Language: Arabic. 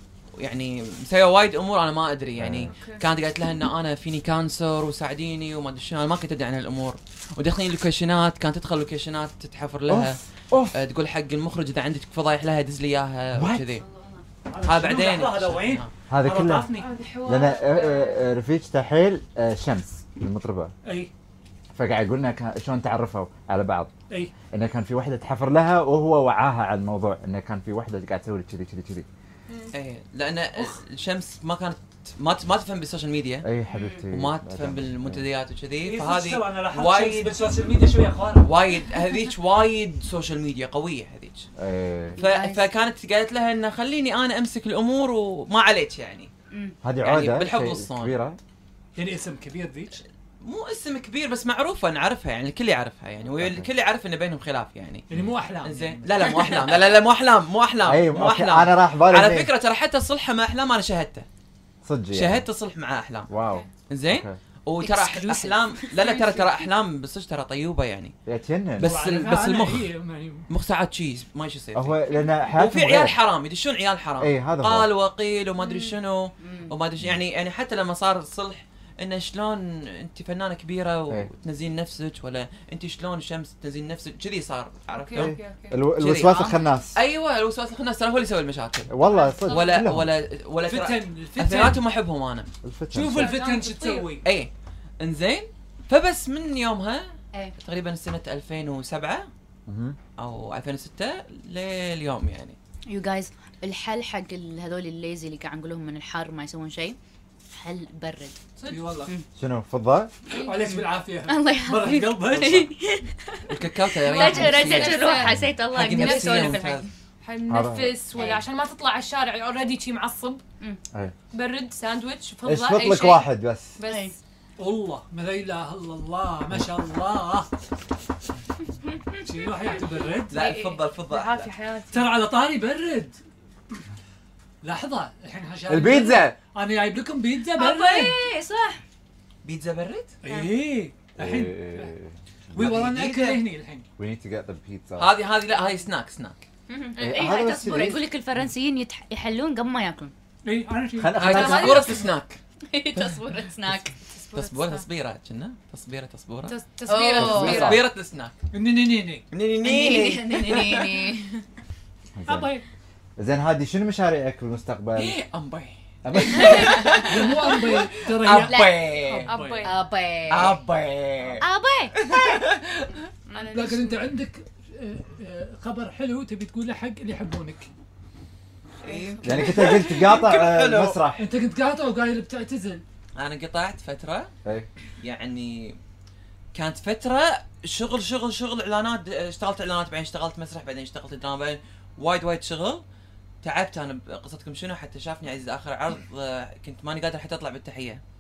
يعني مسويه وايد امور انا ما ادري يعني كانت قالت لها ان انا فيني كانسر وساعديني وما ادري شنو انا ما كنت ادري عن هالامور ودخلني لوكيشنات كانت تدخل لوكيشنات تتحفر لها اوف اوف آه، تقول حق المخرج اذا عندك فضايح لها دز لي اياها What؟ وكذي هذا بعدين هذا وين؟ هذا هذا كله طافني. لان آه، آه، آه، رفيج تحيل آه، شمس المطربه اي فقاعد يقول لنا كان- شلون تعرفوا على بعض اي انه كان في وحده تحفر لها وهو وعاها على الموضوع انه كان في وحده قاعد تسوي كذي كذي كذي ايه لان الشمس ما كانت ما ما تفهم بالسوشيال ميديا اي حبيبتي وما تفهم بالمنتديات إيه، وكذي فهذه فهذه انا لاحظت شيء وايد بالسوشيال ميديا شوي يا اخوان وايد هذيك وايد سوشيال ميديا قويه هذيك إيه. ف... فكانت قالت لها انه خليني انا امسك الامور وما عليك يعني هذه يعني عوده بالحب شيء والصون. كبيره يعني اسم كبير ذيك مو اسم كبير بس معروفه نعرفها يعني الكل يعرفها يعني والكل يعرف ان بينهم خلاف يعني يعني مو احلام زين لا لا مو احلام لا لا, لا مو احلام مو احلام اي مو احلام انا راح بالي على إني فكره ترى حتى صلحه مع احلام انا شهدته صدق يعني. شهدت صلح مع احلام واو زين أوكي. وترى Exclusive. احلام لا لا ترى ترى احلام بالصدق ترى طيوبه يعني يا تجنن بس ال- بس المخ إيه، يعني مخ ساعات شيء ما شي يصير هو فيه. لان حياتهم وفي عيال غير. حرام يدشون عيال حرام اي هذا هو قال وقيل وما ادري شنو وما ادري شنو، يعني يعني حتى لما صار الصلح انه شلون انت فنانه كبيره إيه. وتنزلين نفسك ولا انت شلون شمس تنزلين نفسك كذي صار عرفت؟ اوكي اوكي اوكي الو- الوسواس آه. الخناس ايوه الوسواس الخناس ترى هو اللي يسوي المشاكل والله صدق ولا كلهم. ولا ولا ترى فتن الفتن اثنيناتهم احبهم انا الفتن شوف صدق. الفتن شو تسوي اي انزين إيه. فبس من يومها إيه. تقريبا سنه 2007 مهم. او 2006 لليوم يعني يو جايز الحل حق ال- هذول الليزي اللي قاعد نقولهم من الحر ما يسوون شيء حل برد اي والله شنو فضه؟ وعليك بالعافيه الله برا يحفظك قلبك الكاكاو رجع ترى رجع الروح حسيت الله حق قاعد نفسيا اسولف ممتاز. الحين حننفس إيه. ولا عشان ما تطلع على الشارع اوريدي شي معصب أمم. إيه. برد ساندويتش فضه اشفط أي لك شيء. واحد بس إيه. بس والله ما لا اله الا الله ما شاء الله شي يروح يعتبر رد لا الفضه الفضه بالعافيه أحلى. حياتي ترى على طاري برد لحظه الحين هشام البيتزا انا جايب لكم بيتزا برد اي صح بيتزا برد؟ ايه الحين وي والله انا اكل هني الحين وي نيد تو جيت ذا آه. بيتزا هذه هذه لا هاي سناك سناك إيه، اي هذا هاي بس تصبر الليزي. يقول لك الفرنسيين يتح- يحلون قبل ما ياكلون اي انا شي آه، خل هاي خل هذه- تصبوره سناك تصبر سناك تصبوره تصبيره كنا تصبيره تصبوره تس- تصبيره أوه. تصبيره تصبيره السناك ني ني ني ني نيني. إيه. زين. زين هادي شنو مشاريعك بالمستقبل؟ امبي هي مو امبي ترى هي ابي ابي ابي ابي ابي انا لكن ليش- انت عندك آه، آه، خبر حلو تبي تقوله حق اللي يحبونك إيه. يعني كنت قلت قاطع آه، حلو. مسرح انت كنت قاطع وقايل بتعتزل انا قطعت فتره إيه. يعني كانت فتره شغل شغل شغل اعلانات اشتغلت اعلانات بعدين اشتغلت مسرح بعدين اشتغلت دراما بعدين وايد وايد شغل تعبت انا بقصتكم شنو حتى شافني عزيز اخر عرض آه، كنت ماني قادر حتى اطلع بالتحيه